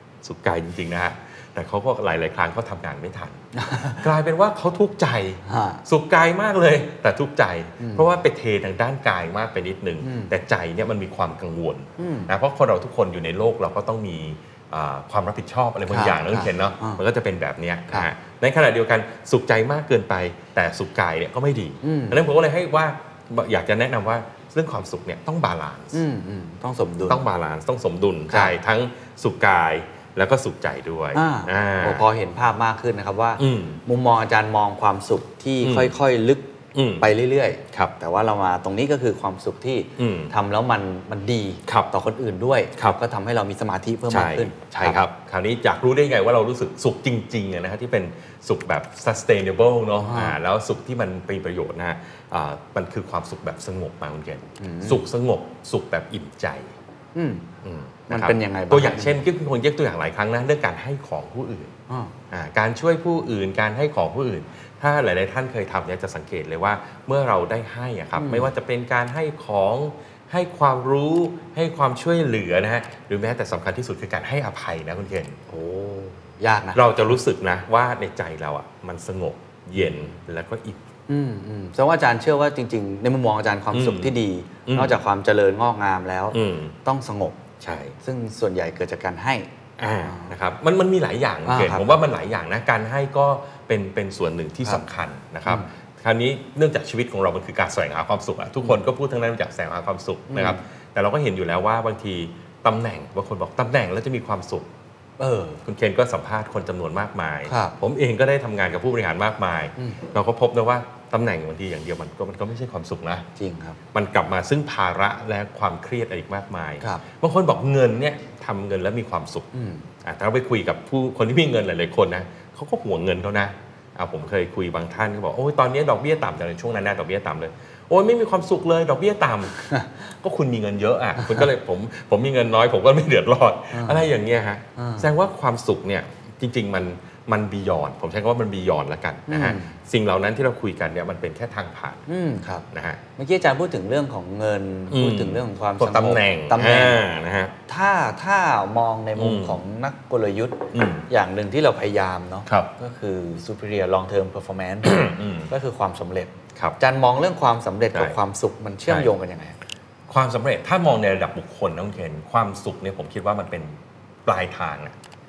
สุกกายจริง ๆ นะฮะ แต่เขาก็หลาย ๆ ครั้งเขาทำงานไม่ ทัน กลายเป็นว่าเขาทุกข์ใจ ฮะ สุขกายมากเลย แต่ทุกข์ใจ เพราะว่าไปเททางด้านกายมากไปนิดนึง อืม แต่ใจเนี่ยมันมีความกังวล อืม นะเพราะคนเราทุกคนอยู่ในโลกเราก็ต้องมีอ่าความรับผิดชอบอะไรบาง ครับ อย่างนะคุณเห็นเนาะ อ่ามั มันก็จะเป็นแบบเนี้ย ครับ นะฮะในขณะเดียวกันสุขใจมากเกินไป แต่สุขกายเนี่ยก็ไม่ดี อืม ดังนั้นผมก็เลยให้ว่าอยากจะแนะนำว่าเรื่องความสุขเนี่ยต้องบาลานซ์ อืมอืมต้องสมดุล ต้องบาลานซ์ต้องสมดุล ครับ ใช่ทั้งสุขกายแล้วก็สุขใจด้วย อ่า อ่า โอ้พอเห็นภาพมากขึ้นนะครับว่า อืม มุมมองอาจารย์มองความสุขที่ อืม ค่อยๆ ลึก อืม ไปเรื่อย ครับ แต่ว่าเรามาตรงนี้ก็คือความสุขที่ อืม ทำแล้วมันมันดี ครับ ต่อคนอื่นด้วย ครับ ก็ทำให้เรามีสมาธิเพิ่มมา ใช่ กขึ้น ใช่ครับ คราวนี้อยากรู้ได้ไงว่าเรารู้สึกสุขจริงๆอะนะฮะที่เป็นสุขแบบ sustainable เนาะ อ่า อ่าแล้วสุขที่มันเป็นประโยชน์นะฮะอ่ามันคือความสุขแบบสงบมาคุณเกณฑ์สุขสงบสุขแบบอิ่มใจ อืม อื มันะครับ เป็นยังไงบ้าง ตัวอย่างเช่นที่คุณคนยกตัวอย่างหลายครั้งนะเรื่องการให้ของผู้อื่น อ่า อ่าการช่วยผู้อื่นการให้ของผู้อื่น ถ้าหลาย ๆ ท่านเคยทำเนี่ยจะสังเกตเลยว่าเมื่อเราได้ให้อะครับไม่ว่าจะเป็นการให้ของให้ความรู้ให้ความช่วยเหลือนะฮะหรือแม้แต่สำคัญที่สุดคือการให้อภัยนะคุณเคน โอ้ยากนะ เราจะรู้สึกนะว่าในใจเราอ่ะมันสงบเย็นแล้วก็อิ่ม อืมอืมแสดงว่าอาจารย์เชื่อว่าจริง ๆ ในมุมมองอาจารย์ความสุข อืม ที่ดี อืม นอกจากความเจริญงอกงามแล้ว อืม ต้องสงบ ใช่ ซึ่งส่วนใหญ่เกิดจากการให้ อ่านะครับมันมันมีหลายอย่างคุณเคน อ่าครับ ผมว่ามันหลายอย่างนะการให้ก็เป็นเป็นส่วนหนึ่งที่ ครั สำ บ คัญนะครับคราวนี้เนื่องจากชีวิตของเรามันคือการแสวงหาความสุขอะทุกคนก็พูดทั้งนั้นจากแสวงหาความสุขนะครับ แต่เราก็เห็นอยู่แล้วว่าบางทีตำแหน่งบางคนบอกตำแหน่งแล้วจะมีความสุข เออ คุณเคนก็สัมภาษณ์คนจำนวนมากมาย ครับ ผมเองก็ได้ทำงานกับผู้บริหารมากมาย อืม เราก็พบนะว่าตำแหน่งบางทีอย่างเดียวมันก็มันก็ไม่ใช่ความสุขนะ จริงครับ มันกลับมาซึ่งภาระและความเครียดอะไรอีกมากมาย ครับ บางคนบอกเงินเนี่ยทำเงินแล้วมีความสุข อืม อ่ะถ้าเราไปคุยกับผู้คนที่มีเงินหลาย ๆ คนนะเขาก็ห่วงเงินเขานะอ่ะผมเคยคุยบางท่านก็บอกโอ้ยตอนนี้ดอกเบี้ยต่ำจังเลยช่วงนั้นนะดอกเบี้ยต่ำเลยโอ้ยไม่มีความสุขเลย ดอกเบี้ยต่ ำ ก็คุณมีเงินเยอะอ่ะคุณก็เลยผมผมมีเงินน้อยผมก็ไม่เดือดร้อนอะไรอย่างเงี้ยฮะ อ่า แสดงว่าความสุขเนี่ยจริง ๆ มันมันบียอนผมใช้คำว่ามันบียอนละกันนะฮะ อืม สิ่งเหล่านั้นที่เราคุยกันเนี่ยมันเป็นแค่ทางผ่าน อืมครับ นะฮะ เมื่อกี้อาจารย์พูดถึงเรื่องของเงิน พูดถึงเรื่องของความ ตัว สงบ ตำแหน่ง ตำแหน่ง อ่านะฮะ ถ้าถ้ามองในมุม อืม ของนักกลยุทธ์ อืม อย่างหนึ่งที่เราพยายามเนาะ ครับ ก็คือ superior long term performance อืม ก็คือความสำเร็จ ครับ อาจารย์มองเรื่องความสำเร็จกับ ใช่ ความสุขมันเชื่อมโยงกันยังไง ความสำเร็จถ้ามองในระดับบุคคลนะคุณเคนความสุขเนี่ยผมคิดว่ามันเป็นปลายทางอะ